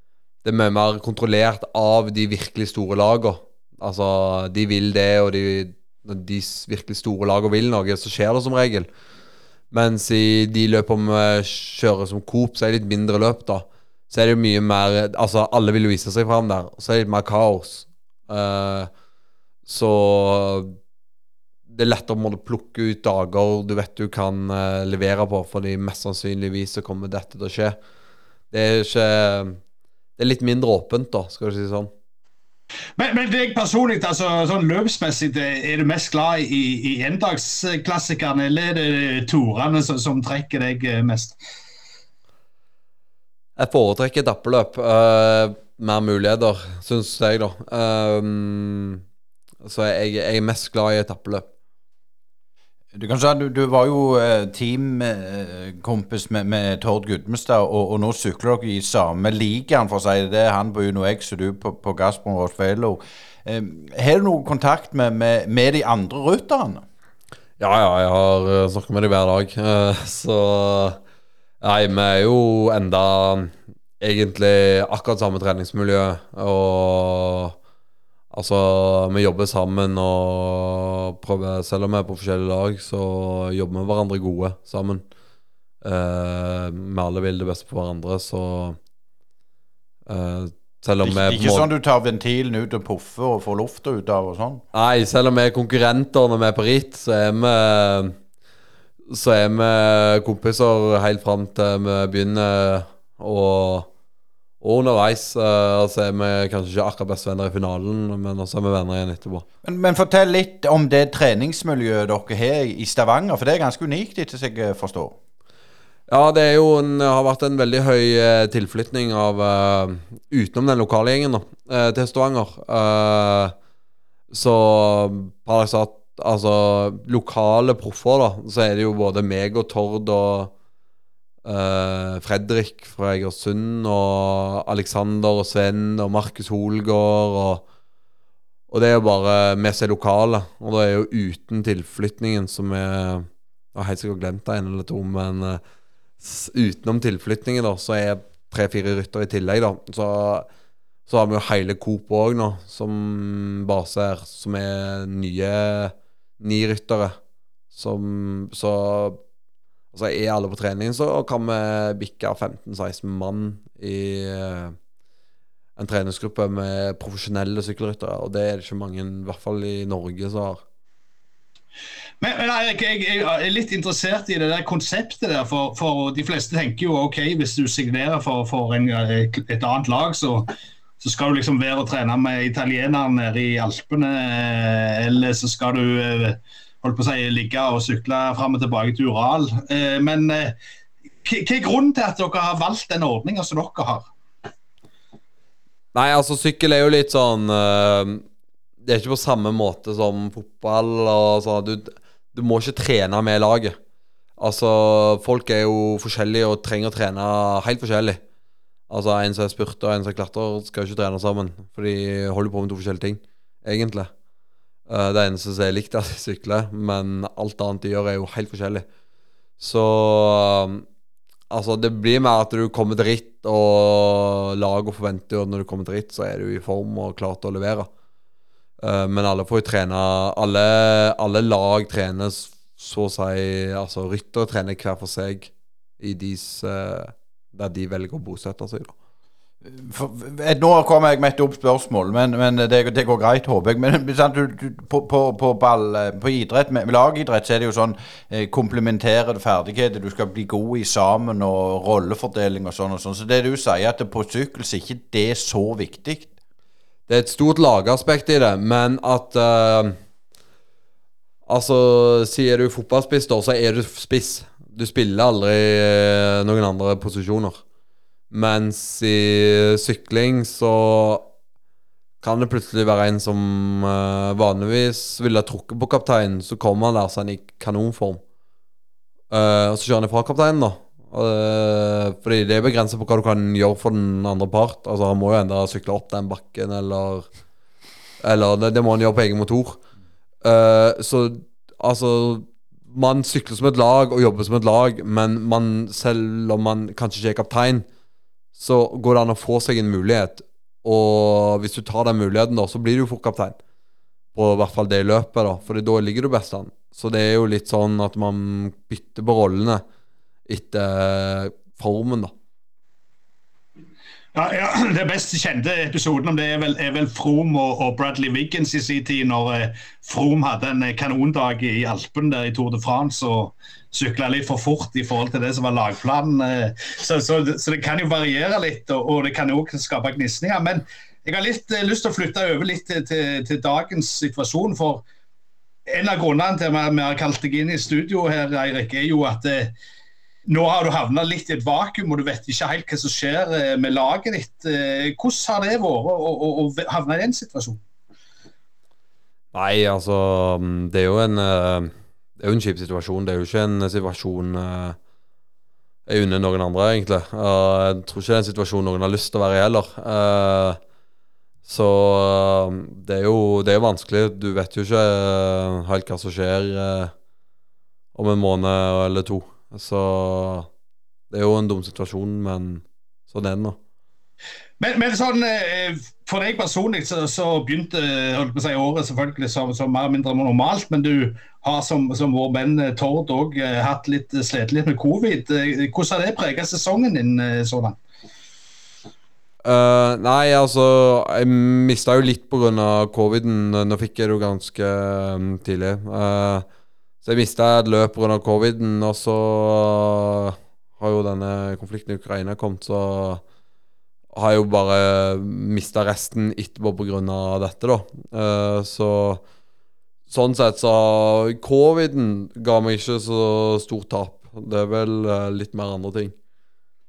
Det er mye mer kontrollert av de virkelig store lagene. Altså, de vil det, og de, når de virkelig store lagene vil noe, så skjer det som regel. Mens i de løpene vi kjører som Coop, så er det litt mindre løp, da. Så er det jo mye mer Altså, alle vil jo vise seg fram der. Så er det litt mer kaos. Uh, så det er lettere å plukke ut dager du vet du kan uh, levere på, fordi mest sannsynligvis så kommer dette til å skje. Det er ikke Det er litt mindre åpent, da, skal du si sånn. Men, men deg personlig, altså, sånn løpsmessig, er du mest glad i, i endagsklassikerne, eller er det torene som, som trekker deg eh, mest? Jeg foretrekker etappeløp. Uh, mer muligheter, syns jeg, da. Um, så jeg, jeg, er mest glad i etappeløp. Du kan si du, du var jo eh, teamkompis med, med Tord Gudmestad, og, og nå sykler dere i samme ligaen, for å si det. Han på Uno X og du på, på Gazprom Rosfello. Eh, har du noe kontakt med, med, med de andre rytterne? Ja, ja, jeg har snakket med dem hver dag. Så Nei, vi er jo enda egentlig akkurat samme treningsmiljø. Og Altså, vi jobber sammen og prøver Selv om vi er på forskjellige lag, så jobber vi hverandre gode sammen. Uh, vi alle vil det beste for hverandre, så uh, selv om Ikke, ikke sånn du tar ventilen ut og puffer og får lufta ut av og sånn? Nei, selv om vi er konkurrenter når vi er på ritt, så er vi Så er vi kompiser helt fram til vi begynner å og underveis uh, så er vi kanskje ikke akkurat bestevenner i finalen, men også er vi venner igjen etterpå. Men, men, fortell litt om det treningsmiljøet dere har i Stavanger, for det er ganske unikt, etter som jeg forstår? Ja, det er jo en, har vært en veldig høy uh, tilflytning av uh, Utenom den lokale gjengen, da, til Stavanger. så paradoksalt Altså, lokale proffer, da, så er det jo både meg og Tord og Uh, Fredrik fra Egersund og Alexander og Sven og Markus Holgaard og, og det er jo bare som er lokale. Og det er jo uten tilflytningen som er Jeg har helt sikkert glemt det en eller to, men uh, utenom tilflytningen, da, så er tre-fire ryttere i tillegg, da. Så, så har vi jo hele Coop òg nå, som base her, som er nye ni ryttere. Som Så Altså Er alle på trening, så kan vi bikke 15-16 mann i uh, en treningsgruppe med profesjonelle sykkelryttere. Og det er det ikke mange, i hvert fall i Norge, som har. Men, men Erik, jeg, jeg, er litt interessert i det der konseptet der. For, for de fleste tenker jo ok, hvis du signerer for, for en, et annet lag, så, så, skal du liksom være og trene med italienerne i Alpene. Eller så skal du eh, holdt på å si, ligge og sykle fram og tilbake til Ural. Eh, men eh, hva er grunnen til at dere har valgt den ordninga som dere har? Nei, altså sykkel er jo litt sånn uh, Det er ikke på samme måte som fotball. og sånn. Du, du må ikke trene med laget. Altså, folk er jo forskjellige og trenger å trene helt forskjellig. Altså, En som er spurter og en som klatrer, skal jo ikke trene sammen. For de holder på med to forskjellige ting, egentlig. Uh, det eneste som er likt, er at de sykler, men alt annet de gjør, er jo helt forskjellig. Så um, altså, det blir mer at du kommer til ritt, og laget forventer jo at når du kommer til ritt, så er du i form og klar til å levere. Uh, men alle får jo trene Alle, alle lag trener så å si Altså ryttere trener hver for seg i deres eh, der de velger å bosette seg. da. Eh, nå kommer jeg med et dumt spørsmål, men, men det, det går greit, håper jeg. Men sant, du, du, på, på, på, ball, eh, på idrett, med, lagidrett, så er det jo sånn eh, komplementere ferdigheter. Du skal bli god i sammen og rollefordeling og sånn og sånn. Så det du sier, at på sykkel så er ikke det så viktig. Det er et stort lagaspekt i det, men at uh, Altså, sier du fotballspiss, da, så er du spiss. Du spiller aldri noen andre posisjoner. Mens i sykling så kan det plutselig være en som eh, vanligvis ville trukket på kapteinen, så kommer han der sånn i kanonform. Uh, og så kjører han ifra kapteinen, da. Uh, fordi det er begrenset på hva du kan gjøre for den andre part. Altså Han må jo enda sykle opp den bakken, eller Eller det, det må han gjøre på egen motor. Uh, så altså Man sykler som et lag og jobber som et lag, men man, selv om man kanskje ikke er kaptein, så går det an å få seg en mulighet. Og hvis du tar den muligheten, da, så blir du fort kaptein. På hvert fall det løpet, da. For da ligger du best an. Så det er jo litt sånn at man bytter på rollene etter formen, da. Ja, ja, Det best kjente episoden om det er vel, er vel Froome og, og Bradley Wiggins i sin tid, når eh, Froome hadde en eh, kanondag i Alpen der i Tour de France og sykla litt for fort i forhold til det som var lagplanen. Eh, så, så, så det kan jo variere litt, og, og det kan jo også skape gnisninger. Men jeg har litt eh, lyst til å flytte over litt til, til, til dagens situasjon. for en av grunnene til at vi har kalt deg inn i studio her, Eirik, er jo at eh, nå har du havna litt i et vakuum, og du vet ikke helt hva som skjer eh, med laget ditt. Eh, hvordan har det vært å, havne i den situasjonen? Nei, altså mm, Det er jo en eh, Det er jo en kjip situasjon. Det er jo ikke en situasjon jeg unner noen andre, egentlig. Jeg tror ikke det er en situasjon noen har lyst til å være i heller. Så det er jo det er jo vanskelig. Du vet jo ikke helt hva som skjer om en måned eller to. Så det er jo en dum situasjon, men sånn er det nå. Men, men sånn, eh, for deg personlig så, så begynte holdt på å si, året selvfølgelig som, som mer eller mindre normalt, men du har som, som vår venn eh, Tord òg hatt litt slitt litt med covid. Eh, Hvordan har det preget sesongen din sånn? så langt? Eh, nei, altså Jeg mista jo litt pga. coviden. Nå fikk jeg det jo ganske um, tidlig. Eh, så jeg mista et løp pga. coviden, og så har jo denne konflikten i Ukraina kommet, så har jeg jo bare mista resten etterpå pga. dette, da. Eh, så sånn sett så Coviden ga meg ikke så stort tap. Det er vel eh, litt mer andre ting.